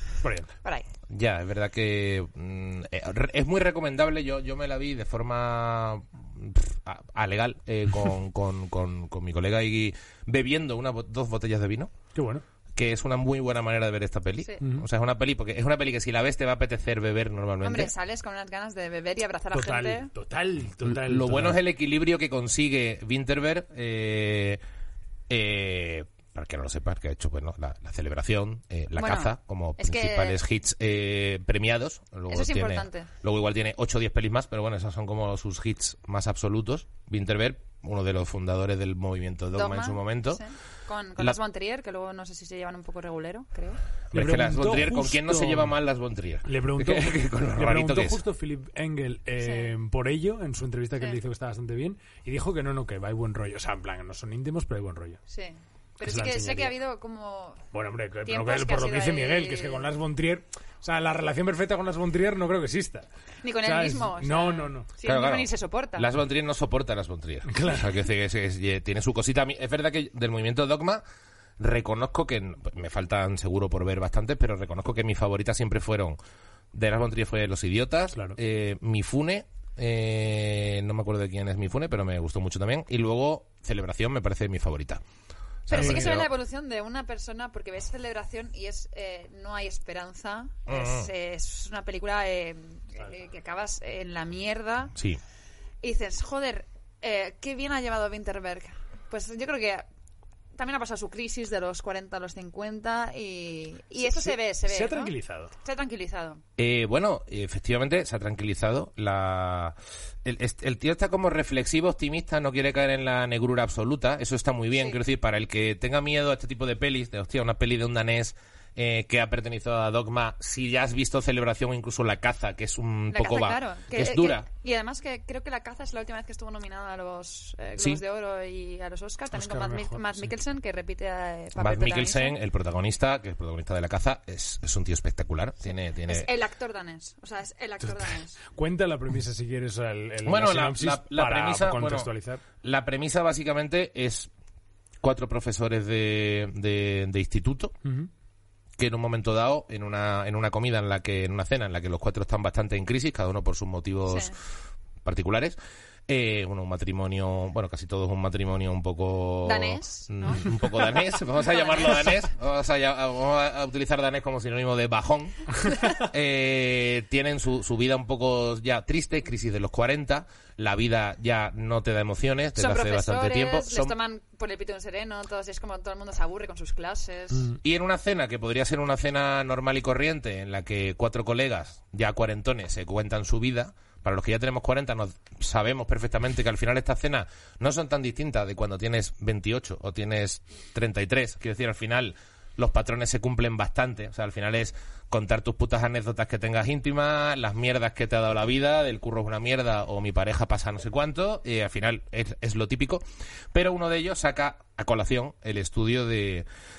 por ahí anda. Por ahí. Ya, es verdad que mm, eh, re- es muy recomendable. Yo, yo me la vi de forma pf, a, a legal eh, con, con, con, con mi colega Iggy bebiendo una, bo- dos botellas de vino. Qué bueno. Que es una muy buena manera de ver esta peli. Sí. O sea, es una peli porque es una peli que si la ves te va a apetecer beber normalmente. Hombre, sales con unas ganas de beber y abrazar a gente. Total, total, total. Lo bueno es total. el equilibrio que consigue Winterberg. Eh, eh, para que no lo sepas, que ha hecho bueno, la, la celebración, eh, la Bueno, caza, como que- principales hits eh, premiados. Luego Eso es tiene- importante. Luego igual tiene 8 o 10 pelis más, pero bueno, esos son como sus hits más absolutos. Winterberg uno de los fundadores del movimiento Dogma, en su momento. sí. Con, con La- Las von Trier, que luego no sé si se llevan un poco regulero, creo. Le Es que las preguntó von Trier, ¿con quién no se justo- lleva mal las von Trier? Le preguntó, con lo le preguntó que justo Philip Engel eh, por ello en su entrevista que Sí. le hizo que está bastante bien y dijo que no, no, que hay buen rollo. O sea, en plan, no son íntimos, pero hay buen rollo. Sí. Pero Es sí que sé que ha habido como... Bueno, hombre, que- pero que- que por lo que dice ahí- Miguel, que es que con Lars von Trier, o sea, la relación perfecta con Lars von Trier no creo que exista. Ni con él mismo. o sea, No, no, no. Si Claro, él mismo claro. ni se soporta. Las von Trier no soporta a las von Trier. Claro. O sea, que, es- es- es- tiene su cosita. Es verdad que del movimiento Dogma reconozco que pues, me faltan seguro por ver bastantes, pero reconozco que mis favoritas siempre fueron de las von Trier fue Los Idiotas, Claro. eh, Mifune, eh, no me acuerdo de quién es Mifune, pero me gustó mucho también, y luego Celebración me parece mi favorita. Pero sí que se ve la evolución de una persona porque ves celebración y es eh, no hay esperanza. Mm. Es, es una película eh, eh, que acabas en la mierda Sí. y dices, joder, eh, qué bien ha llevado Winterberg. Pues yo creo que también ha pasado su crisis de los 40 a los 50 y, y eso se, ve, se ve. Se ha ¿no? tranquilizado. Se ha tranquilizado. Eh, bueno, efectivamente se ha tranquilizado. La... El, el tío está como reflexivo, optimista, no quiere caer en la negrura absoluta. Eso está muy bien. Sí. Quiero decir, para el que tenga miedo a este tipo de pelis, de hostia, una peli de un danés eh, que ha pertenecido a Dogma, si ya has visto Celebración o incluso La Caza, que es un La poco caza, va, claro. que es que- dura. y además que creo que La caza es la última vez que estuvo nominada a los eh, Globos Sí. de Oro y a los Oscars. También Oscar con Matt, Mi- mejor, Matt sí. Mikkelsen, que repite eh, papel Matt Mikkelsen, el protagonista, que es el protagonista de La Caza, es, es un tío espectacular. Tiene, tiene... Es el actor danés. O sea, es el actor danés. Cuenta la premisa si quieres el, el- Bueno, la, la- la para premisa, bueno, la premisa básicamente es cuatro profesores de, de- de instituto Ujú. Que en un momento dado, en una, en una comida en la que, en una cena en la que los cuatro están bastante en crisis, cada uno por sus motivos Sí. particulares, eh, bueno, un matrimonio, bueno, casi todo es un matrimonio un poco... Danés, mm, ¿no? Un poco danés, vamos a llamarlo danés, vamos a, lla- vamos a utilizar danés como sinónimo de bajón. Eh, tienen su, su vida un poco ya triste, crisis de los 40, la vida ya no te da emociones desde Son hace bastante tiempo. les Son- toman por el pito un sereno, todos, y es como todo el mundo se aburre con sus clases. Mm. Y en una cena que podría ser una cena normal y corriente, en la que cuatro colegas ya cuarentones se cuentan su vida, para los que ya tenemos 40 nos sabemos perfectamente que al final estas cenas no son tan distintas de cuando tienes 28 o tienes 33. Quiero decir, al final los patrones se cumplen bastante. O sea, al final es contar tus putas anécdotas que tengas íntimas, las mierdas que te ha dado la vida, del curro es una mierda o mi pareja pasa no sé cuánto, y al final es, lo típico. Pero uno de ellos saca a colación el estudio de,